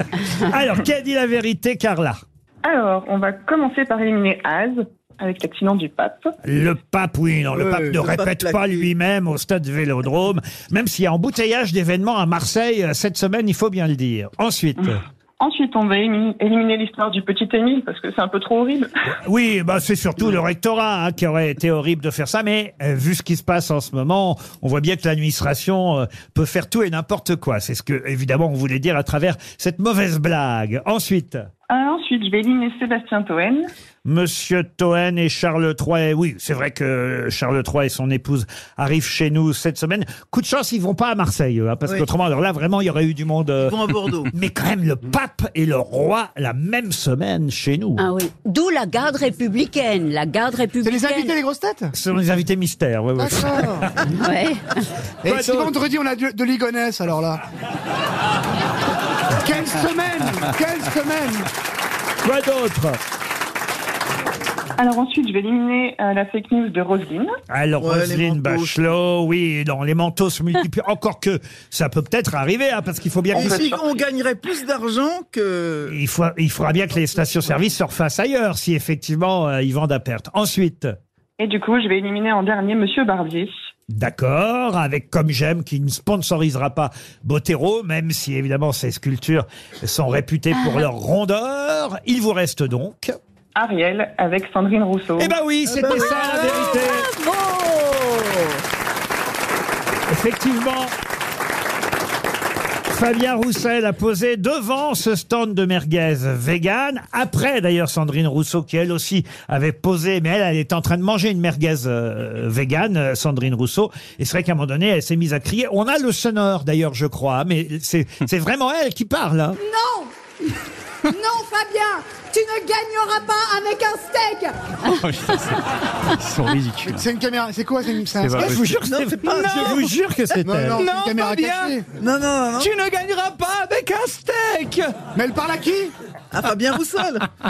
Alors, qui a dit la vérité, Carla Alors, on va commencer par éliminer Az avec l'accident du pape. Le pape, oui, non, le Ouais, pape ne le pape répète plaqué. pas lui-même au stade Vélodrome, même s'il y a embouteillage d'événements à Marseille euh, cette semaine, il faut bien le dire. Ensuite, Ensuite, on va émi- éliminer l'histoire du petit Émile parce que c'est un peu trop horrible. oui, bah, c'est surtout le rectorat hein, qui aurait été horrible de faire ça, mais euh, vu ce qui se passe en ce moment, on voit bien que l'administration euh, peut faire tout et n'importe quoi. C'est ce que, évidemment, on voulait dire à travers cette mauvaise blague. Ensuite, Alors, suite, Euh, je vais éliminer Sébastien Toen. Monsieur Toen et Charles III. Oui, c'est vrai que Charles III et son épouse arrivent chez nous cette semaine. Coup de chance, ils vont pas à Marseille, eux, hein, parce Oui. qu'autrement, alors là, vraiment, il y aurait eu du monde. euh, Ils vont à Bordeaux. Mais quand même, le Mm. pape et le roi la même semaine chez nous. Ah oui. D'où la garde républicaine. La garde C'est les républicaine. invités, les grosses têtes Ce sont les invités mystères. ouais, ouais. Ah, D'accord. Ouais. Et Pas si d'autres. vendredi on a de, de l'igonesse alors là Quelle semaine Quelle semaine Quoi d'autre Alors ensuite, je vais éliminer euh, la fake news de Roselyne. Alors, Ouais, les Roselyne manteaux. Bachelot, oui, dans les manteaux se multiplient. Encore que ça peut peut-être arriver, hein, parce qu'il faut bien Et que si on gagnerait plus d'argent que. Il, faut, il faudra bien que les stations-service se refassent ailleurs si effectivement euh, ils vendent à perte. Ensuite, Et du coup, je vais éliminer en dernier Monsieur Barbier. d'accord, avec Comme J'aime qui ne sponsorisera pas Botero, même si évidemment ses sculptures sont réputées pour leur rondeur. Il vous reste donc. Ariel avec Sandrine Rousseau. Eh ben oui, c'était ben ça la vérité. Effectivement. Fabien Roussel a posé devant ce stand de merguez vegan. Après, d'ailleurs, Sandrine Rousseau, qui elle aussi avait posé, mais elle, elle était en train de manger une merguez euh, vegan, euh, Sandrine Rousseau. Et c'est vrai qu'à un moment donné, elle s'est mise à crier. On a le sonore, d'ailleurs, je crois, hein, mais c'est c'est vraiment elle qui parle. hein. Non Non, Fabien Tu ne gagneras pas avec un steak Ils sont ridicules. C'est une caméra, c'est quoi C'est une c'est un C'est pas sketch Je vous jure que Non, c'est- c'est pas- je vous jure que c'est Non, elle. non, c'est une Non, caméra Fabien. cachée. Non, non, non, non. Tu ne gagneras pas avec un steak Mais elle parle à qui À Ah, Fabien Roussel.